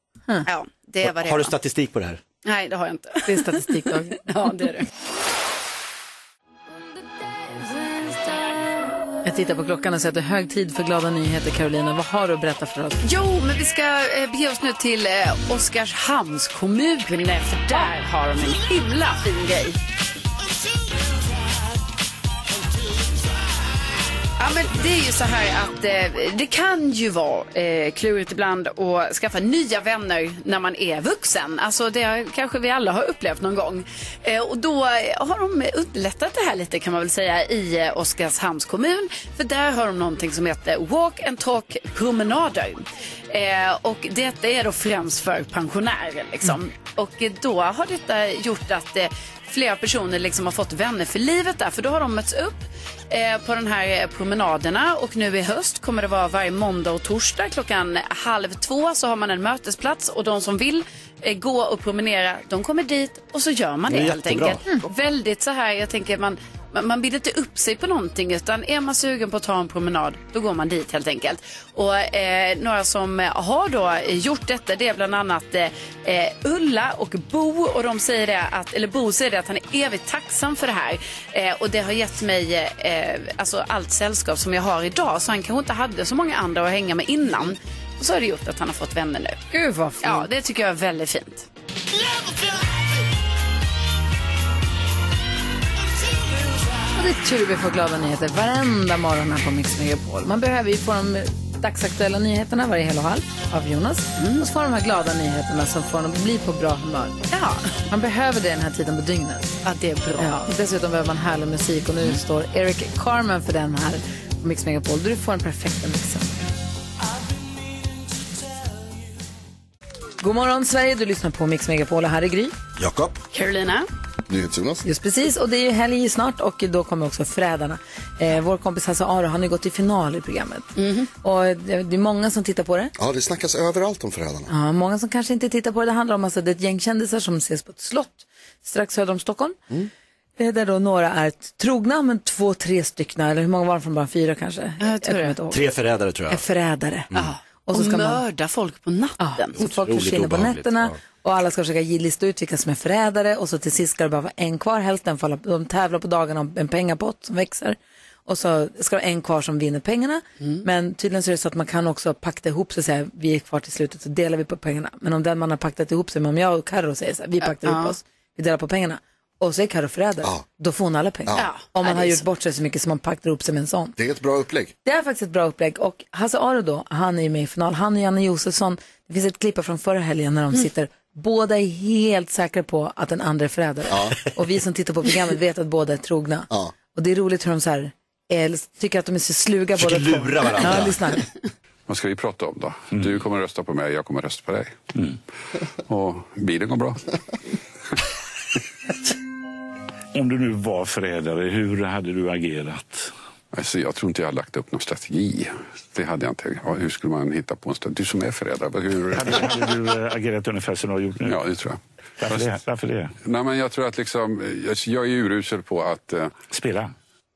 Ja. Ja, det var det. Har du va? statistik på det här? Nej, det har jag inte. Det är statistikdagen. Ja, det är det. Jag tittar på klockan och säger att det är hög tid för glada nyheter. Carolina, vad har du att berätta för oss? Jo, men vi ska eh, bege oss nu till eh, Oskarshamns kommun, för där har de en himla fin grej. Ja, men det är ju så här att eh, det kan ju vara eh, klurigt ibland att skaffa nya vänner när man är vuxen. Alltså det kanske vi alla har upplevt någon gång. Eh, och då eh, har de underlättat det här lite kan man väl säga i eh, Oskarshamns kommun. För där har de någonting som heter Walk and Talk promenader. Eh, och detta är då främst för pensionärer liksom. Mm. Och eh, då har detta gjort att eh, flera personer liksom har fått vänner för livet där. För då har de mötts upp eh, på de här eh, promenaderna och nu i höst kommer det vara varje måndag och torsdag klockan halv två så har man en mötesplats och de som vill eh, gå och promenera de kommer dit och så gör man det Det är helt jättebra. Mm. enkelt. Väldigt så här, jag tänker man Man, man binder inte upp sig på någonting utan är man sugen på att ta en promenad då går man dit helt enkelt. Och eh, några som eh, har då eh, gjort detta det är bland annat eh, eh, Ulla och Bo och de säger det att, eller Bo säger det att han är evigt tacksam för det här eh, och det har gett mig eh, alltså allt sällskap som jag har idag så han kanske inte hade så många andra att hänga med innan. Och så har det gjort att han har fått vänner nu. Gud vad fint. Ja, det tycker jag är väldigt fint. Och det är tur vi får glada nyheter varenda morgon här på Mix Megapol. Man behöver ju få de dagsaktuella nyheterna varje hel och halv av Jonas. Och så får de här glada nyheterna som får en att bli på bra humör. Ja, Man behöver det den här tiden på dygnet. ja det är bra. Ja, och dessutom behöver man härlig musik och nu står Eric Carmen för den här på Mix Megapol. Du får den perfekta mixen. God morgon Sverige, du lyssnar på Mix Megapol och här är Gry. Jakob. Carolina? NyhetsJonas. Just precis, och det är ju helg snart och då kommer också Förrädarna. Eh, vår kompis Hasse Aro, han har ju gått i final i programmet. Mhm. Och det det är många som tittar på det. Ja, det snackas överallt om Förrädarna. Ja, många som kanske inte tittar på det. Det handlar om alltså, det är ett gäng kändisar som ses på ett slott strax söder om Stockholm. Mm. Eh, Där då några är t- trogna, men två, tre stycken, eller hur många var det från början? Fyra kanske? jag tror kommer det. Mm. inte ihåg. Tre förrädare tror Är jag. förrädare. Och, Och så ska man... mörda folk på natten. Så folk Otroligt försvinner på obehagligt, nätterna ja. och alla ska försöka ge- lista ut vilka som är förrädare och så till sist ska det bara vara en kvar, hälften faller, de tävlar på dagarna om en pengapott som växer och så ska det vara en kvar som vinner pengarna. Mm. Men tydligen så är det så att man kan också pakta ihop sig och säga vi är kvar till slutet så delar vi på pengarna. Men om den man har paktat ihop sig med, om jag och Karo säger så här, vi paktar ihop oss, vi delar på pengarna och så är Karo förrädare, då får hon alla pengar. Ja. Om Ja, man det har är gjort så. bort sig så mycket som man paktar ihop sig med en sån. Det är ett bra upplägg. Det är faktiskt ett bra upplägg och Hasse Aro då, han är ju med i final. Han och Janne Josefsson, det finns ett klipp här från förra helgen när de Mm. sitter, båda är helt säkra på att den andra är förrädare. Och vi som tittar på programmet vet att båda är trogna. Ja. Och det är roligt hur de så här, eh, tycker att de är så sluga båda Försöker lura varandra. Ja, lyssna. Vad ska vi prata om då? Du kommer rösta på mig, jag kommer rösta på dig. Och bilen går bra. Om du nu var förrädare, hur hade du agerat? Alltså, jag tror inte jag har lagt upp någon strategi. Det hade jag inte. Ja, hur skulle man hitta på en strategi? Du som är förrädare, vad- hur... Hade, hade du eh, agerat ungefär som du har gjort nu? Ja, det tror jag. Varför, det? Varför det? Nej, men jag tror att liksom, eh, alltså, jag är urusel på att... Eh, Spela.